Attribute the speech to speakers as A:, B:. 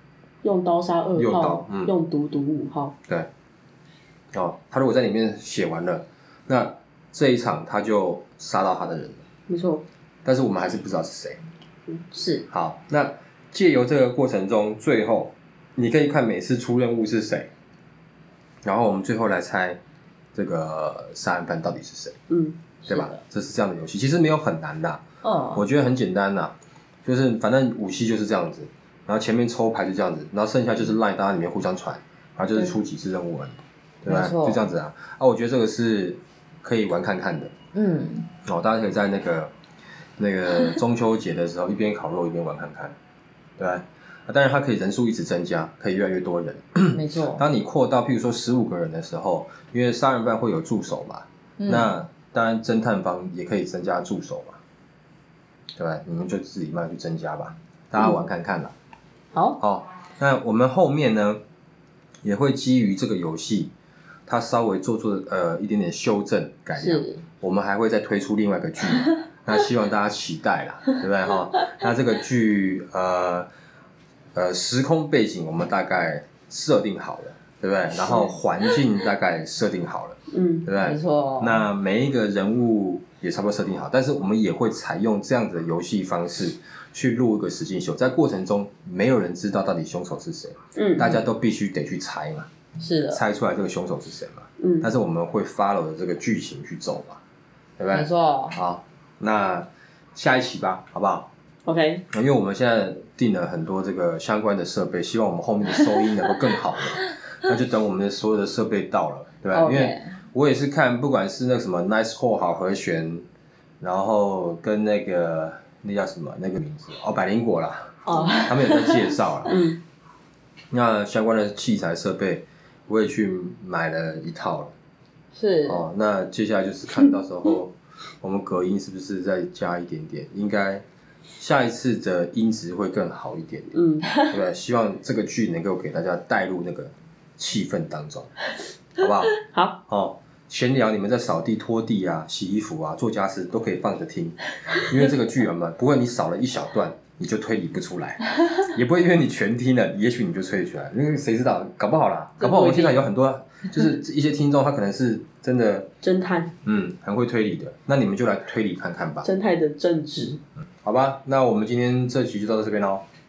A: 用刀杀二
B: 用刀
A: 号，
B: 嗯
A: 用毒毒五号，
B: 对，哦，他如果在里面写完了，那这一场他就杀到他的人了，
A: 没错，嗯
B: 但是我们还是不知道是谁。
C: 是
B: 好，那借由这个过程中，最后你可以看每次出任务是谁，然后我们最后来猜这个杀人犯到底是谁，
A: 嗯
B: 对吧
C: 是的？
B: 这是这样的游戏，其实没有很难的，
C: 嗯
B: 我觉得很简单呐、就是反正武器就是这样子，然后前面抽牌就这样子，然后剩下就是 line 大家里面互相传，然后就是出几次任务而已，对吧？
C: 没错
B: 就这样子啊。啊，我觉得这个是可以玩看看的
C: 嗯
B: 哦，大家可以在那个那 个中秋节的时候一边烤肉一边玩看看，对吧？啊，当然它可以人数一直增加，可以越来越多人。
C: 嗯没错，
B: 当你扩到譬如说十五个人的时候，因为杀人犯会有助手嘛，
C: 嗯
B: 那当然，侦探方也可以增加助手嘛，对吧？你们就自己慢慢去增加吧，大家玩看看啦。
C: 好
B: 好，那我们后面呢，也会基于这个游戏，它稍微做出呃一点点修正改良，
C: 是
B: 我们还会再推出另外一个 剧，那希望大家期待啦，对不对哈？那这个剧呃呃时空背景我们大概设定好了，对不对？然后环境大概设定好了，
A: 嗯
B: 对不对？
C: 没错，
B: 那每一个人物也差不多设定好，但是我们也会采用这样子的游戏方式去录一个实境秀，在过程中没有人知道到底凶手是谁，
A: 嗯
B: 大家都必须得去猜嘛，
C: 是的，
B: 猜出来这个凶手是谁嘛。
A: 嗯
B: 但是我们会 follow 着这个剧情去走嘛，对不
C: 没
B: 对？
C: 错，
B: 好，那下一期吧，好不好？
A: ，OK，
B: 因为我们现在订了很多这个相关的设备，希望我们后面的收音能够更好了。那就等我们的所有的设备到了，对吧
C: OK
B: 因为我也是看，不管是那个什么 Nice Hole 好和弦，然后跟那个那叫什么那个名字哦，百灵果啦，
C: 哦，
B: 他们有在介绍啦。
A: 嗯
B: 那相关的器材设备，我也去买了一套了。
C: 是
B: 哦，那接下来就是看到时候我们隔音是不是再加一点点，应该下一次的音质会更好一点点。
A: 嗯，
B: 对吧？希望这个剧能够给大家带入那个气氛当中，好不好？
A: 好，
B: 哦，闲聊你们在扫地、拖地啊、洗衣服啊、做家事都可以放着听，因为这个剧有没有不会你少了一小段你就推理不出来，也不会因为你全听了，也许你就推理出来，因为谁知道？搞不好啦，搞不好我们现在有很多就是一些听众他可能是真的
A: 侦探，
B: 嗯很会推理的，那你们就来推理看看吧，
A: 侦探的正直，
B: 好吧？那我们今天这集就到这边喽，